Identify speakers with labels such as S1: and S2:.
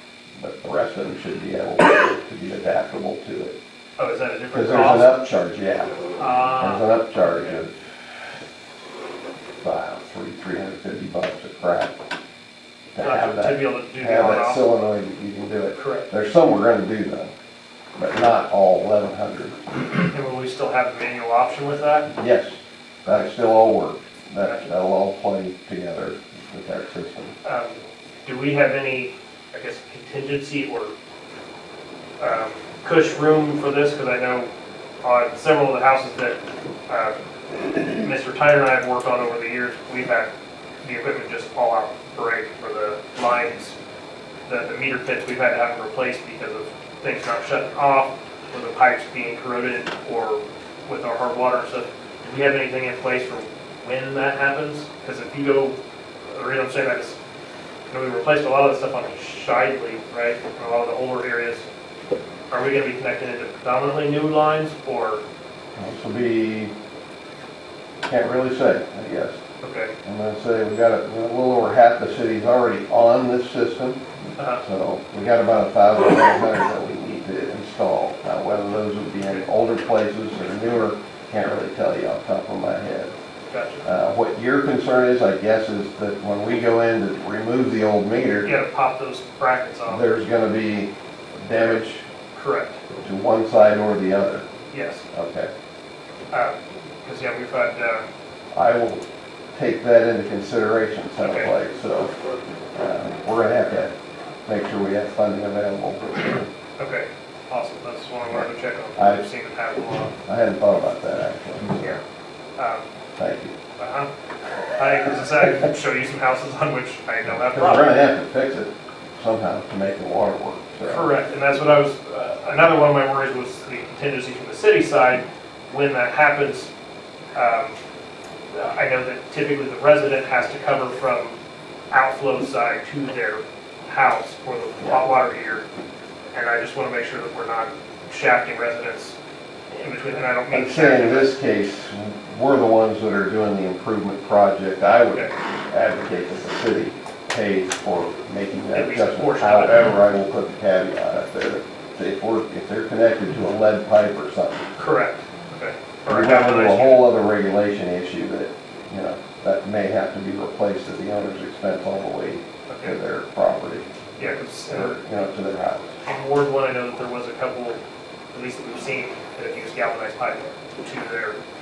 S1: but the rest of them should be able to be adaptable to it.
S2: Oh, is that a different
S1: Because there's an
S2: cost?
S1: upcharge, yeah, there's
S2: Ah,
S1: an upcharge of about three, three hundred fifty bucks a crack. To have
S2: gotcha, to
S1: that,
S2: be able to do the
S1: have
S2: on
S1: that
S2: off.
S1: solenoid, that you can do it.
S2: Correct,
S1: There's some we're gonna do though, but not all eleven hundred.
S2: and will we still have the manual option with that?
S1: Yes, that still all work, that, that'll all play together with that system.
S2: Um, do we have any, I guess, contingency or, um, cush room for this? Cause I know on several of the houses that, uh, Mr. Tyner and I have worked on over the years, we've had the equipment just fall out break for the lines, the, the meter pits, we've had to have them replaced because of things not shutting off, or the pipes being corroded, or with our hard water and stuff. Do we have anything in place for when that happens? Because if you go, the reason I'm saying that is, you know, we replaced a lot of the stuff on Shidley, right, a lot of the older areas. Are we gonna be connected into predominantly new lines, or,
S1: This will be, can't really say, I guess.
S2: okay,
S1: I'm gonna say we got a a little over half the city's already on this system,
S2: uh,
S1: so we got about a thousand five hundred that we need to install. Now, whether those would be in older places or newer, can't really tell you off the top of my head.
S2: gotcha.
S1: Uh, What your concern is, I guess, is that when we go in to remove the old
S2: You
S1: meter,
S2: gotta pop those brackets off,
S1: there's gonna be damage
S2: correct,
S1: to one side or the other.
S2: yes.
S1: Okay.
S2: Because, yeah, we've had, uh,
S1: I will take that into consideration
S2: Okay.
S1: someplace, so uh, we're gonna have to make sure we have funding available.
S2: okay, awesome, that's one I wanted to check on.
S1: I-
S2: I've seen it happen a lot,
S1: I hadn't thought about that, actually.
S2: yeah. Um,
S1: Thank you.
S2: uh-huh. I, as I said, I can show you some houses on which I don't have
S1: 'Cause we're
S2: problems.
S1: gonna have to fix it somehow to make the water work, so.
S2: Correct, and that's what I was, uh, another one of my worries was the contingency from the city side. When that happens, um, I know that typically the resident has to cover from outflow side to their house for the hot water heater. And I just want to make sure that we're not shafting residents in between, and I don't mean.
S1: I'm saying in this case, we're the ones that are doing the improvement project. I would
S2: Okay.
S1: advocate that the city pays for making that
S2: At least a
S1: adjustment.
S2: portion of it.
S1: However, I will put the caveat up there, that if we're, if they're connected to a lead pipe or something,
S2: Correct, okay. Or
S1: We're down to a
S2: galvanized
S1: whole other regulation issue that, you know, that may have to be replaced at the owner's expense all the way
S2: unit.
S1: to
S2: Okay,
S1: their property,
S2: yeah, 'cause, uh,
S1: or, you know, to their house.
S2: In Ward one, I know that there was a couple, at least that we've seen, that have used galvanized pipe to their